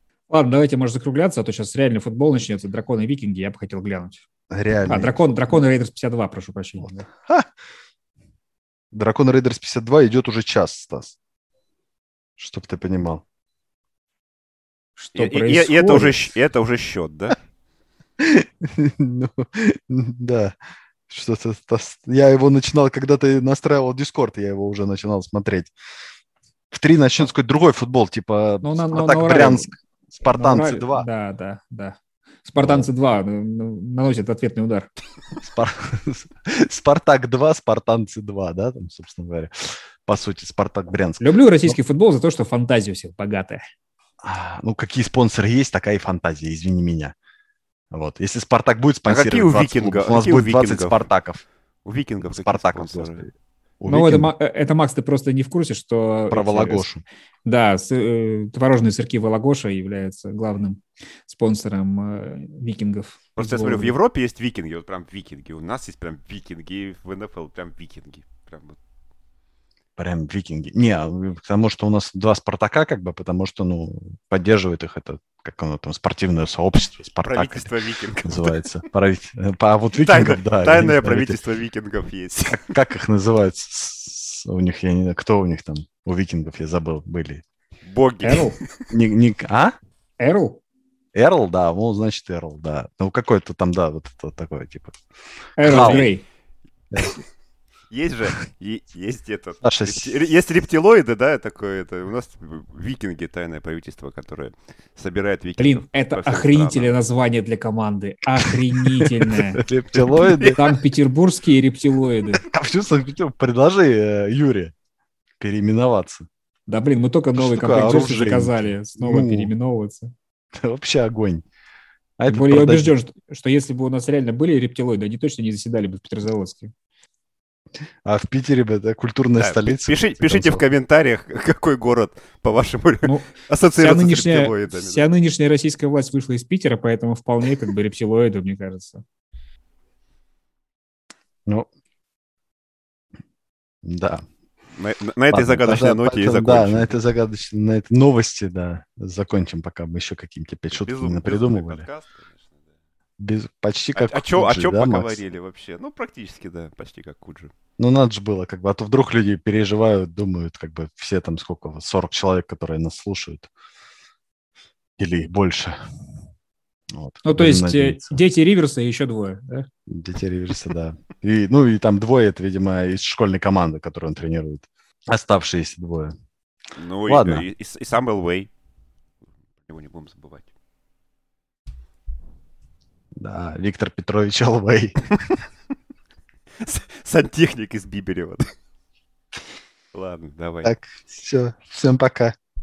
Ладно, давайте, может, закругляться, а то сейчас реально футбол начнется, драконы и викинги, я бы хотел глянуть. Реально. А, дракон, драконы Рейдерс 52, прошу прощения. да. Ха! Дракон Рейдерс 52 идет уже час, Стас. Чтоб ты понимал. Что И, и- и- происходит? и это, уже, это уже счет, да? Ну, да. Что-то я его начинал, когда ты настраивал Дискорд, я его уже начинал смотреть. В три начнется какой-то другой футбол, типа Ну, на- на- Спартак на Урале- Брянск, На Спартанцы Урале- 2. Да, да, да. Спартанцы 2 ну, наносят ответный удар. Спар- Спартак 2, Спартанцы 2, да, там, собственно говоря. По сути, Спартак Брянск. Люблю российский футбол за то, что фантазия у всех богатая. А, Ну, какие спонсоры есть, такая и фантазия, извини меня. Вот. Если Спартак будет А какие у спонсировать 20 «Викинга»? клубов, у нас Какие у будет 20 «Викингов»? Спартаков. У викингов Спартаков. У Ну, это, это, Макс, ты просто не в курсе, что... Про Вологодшу. Да, с- э, творожные сырки Вологодша являются главным спонсором э, викингов. Просто я смотрю, в. Европе есть викинги, вот прям викинги. У нас есть прям викинги, в НФЛ прям викинги. Прям вот. Прям викинги. Не, а, потому что у нас два Спартака, как бы, потому что, ну, поддерживает их это, как оно там, спортивное сообщество, Спартак Правительство викингов. называется. Правитель- э, А вот Тайна- викингов, да. Тайное правитель- правительство викингов есть. Как, как их называют? У них, я не знаю, кто у них там, у викингов, я забыл, были. Боги. Эрл? Не, не, а? Эрл? Эрл, да, ну, значит, Эрл, да. Ну, какой-то там, да, вот это такое, типа. Эрл. Грей. Есть же, есть этот, есть рептилоиды, да, такое, это у нас викинги, тайное правительство, которое собирает викингов. Блин, это охренительное название для команды. Охренительное. Рептилоиды. Санкт-Петербургские рептилоиды. А почему Санкт-Петербург? Предложи э, Юре переименоваться. Да, блин, мы только новый комплект заказали. Снова Ну. переименовываться. Вообще огонь. А Тем более я убежден, что, что если бы у нас реально были рептилоиды, они точно не заседали бы в Петрозаводске. А в Питере это культурная Да, столица. пиши- пишите в комментариях, какой город, по-вашему, Ну, Вся ассоциируется с нынешняя, рептилоидами. да. вся нынешняя российская власть вышла из Питера, поэтому вполне как бы рептилоиды, мне кажется. Ну, да. На, на- на этой Ладно, загадочной тогда ноте и поэтому, Да, закончим. на этой загадочной, на этой новости, да, закончим, пока мы еще какие-то пять шуток Безум- не безумный придумывали. подкаст, да. Без, почти А- как О чё- о Куджи, чё да, Макс? поговорили вообще? Ну, практически, да, почти как Куджи. Ну, надо же было, как бы, а то вдруг люди переживают, думают, как бы, все там сколько, 40 человек, которые нас слушают. Или больше. Вот. Ну, то есть э, надеяться. дети Риверса и еще двое, да? Дети Риверса, да. И, ну, и там двое, это, видимо, из школьной команды, которую он тренирует. Оставшиеся двое. Ну, и- Ладно. и, и, и сам Элвей. Его не будем забывать. Да, Виктор Петрович Алвей. Сантехник из Биберева. Ладно, давай. Так, все, всем пока.